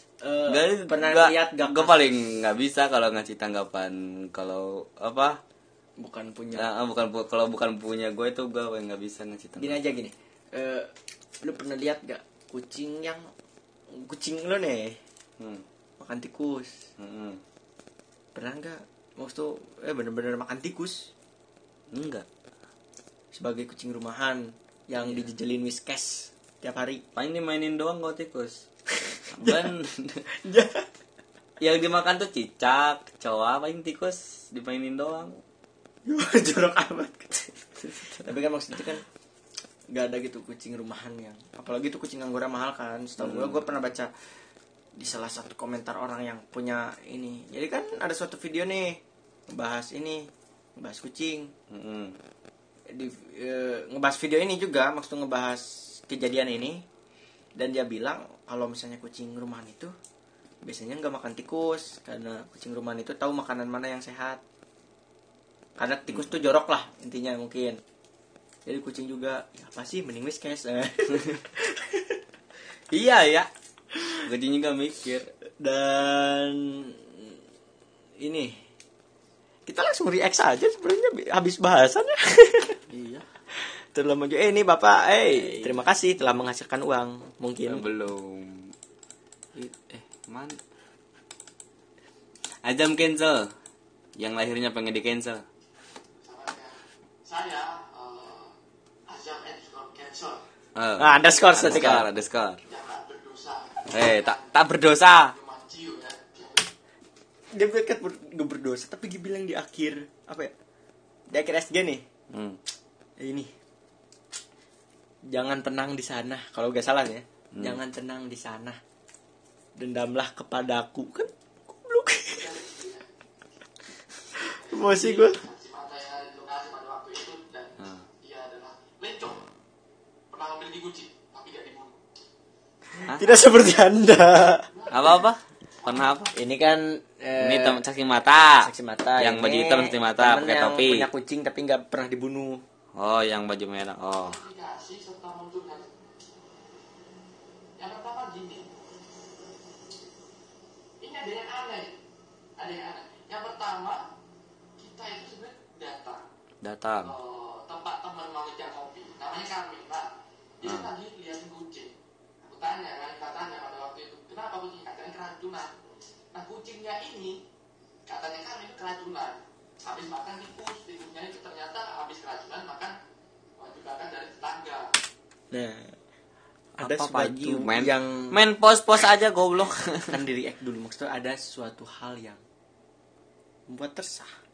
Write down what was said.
eh, Nggak- pernah nggak- lihat gak Gua paling nggak bisa kalau ngasih tanggapan kalau apa? bukan punya Nah, bukan pu- kalau bukan punya gue itu gue paling nggak bisa ngasih gini tanggapan. aja gini Eh, lu pernah lihat gak kucing yang kucing lu nih Hmm. makan tikus Hmm. pernah nggak maksud eh bener-bener makan tikus Enggak. sebagai kucing rumahan yang dijejelin whiskes tiap hari Paling dimainin doang kok tikus. Ya yang dimakan tuh cicak, kecoa, paling tikus dimainin doang. jorok amat. Tapi kan maksudnya kan nggak ada gitu kucing rumahan yang apalagi itu kucing anggora mahal kan. Setahu gue gue pernah baca di salah satu komentar orang yang punya ini. Jadi kan ada suatu video nih ngebahas ini ngebahas kucing. Hmm. di eh, ngebahas video ini juga maksud ngebahas kejadian ini dan dia bilang kalau misalnya kucing rumahan itu biasanya nggak makan tikus karena kucing rumahan itu tahu makanan mana yang sehat karena tikus tuh jorok lah intinya mungkin jadi kucing juga ya apa sih mending whiskers Eh. Iya ya. Kucing juga mikir. dan ini kita langsung react saja sebenarnya habis bahasan ya Iya. telah maju eh ini bapak eh terima kasih telah menghasilkan uang mungkin belum. Eh, mana? Ajam cancel. Yang lahirnya pengen di cancel. saya uh, underscore cancel Eh, Ah, underscore ada tadi skor, kan. ada skor. jangan berdosa Eh, tak tak berdosa. ya dia berkat ber, gak berdosa tapi dia bilang di akhir apa ya di akhir SG nih Hmm. ini jangan tenang di sana kalau gak salah ya jangan tenang di sana dendamlah kepadaku kan goblok emosi gue yang dibunuh Tidak seperti Anda. Apa apa? Pernah apa? Ini kan eh, Ini teman saksi mata. saksi mata. Yang baju hitam saksi mata pakai yang topi. punya kucing tapi nggak pernah dibunuh. Oh, yang baju merah. Oh. yang pertama gini. Ini ada yang aneh. Ada yang aneh. Yang pertama kita itu sebenarnya datang. Datang. eh, tempat teman mau ngejak kopi. Namanya Kamila dia Hmm. lagi liatin kucing. Aku tanya kan kita tanya pada waktu itu kenapa kucing? Katanya keracunan nah kucingnya ini katanya kami itu keracunan habis makan tikus tikusnya itu ternyata habis keracunan makan wajib makan dari tetangga Nah, ada Apa, sesuatu Main, yang main pos-pos aja goblok. kan di react dulu maksudnya ada suatu hal yang membuat tersah.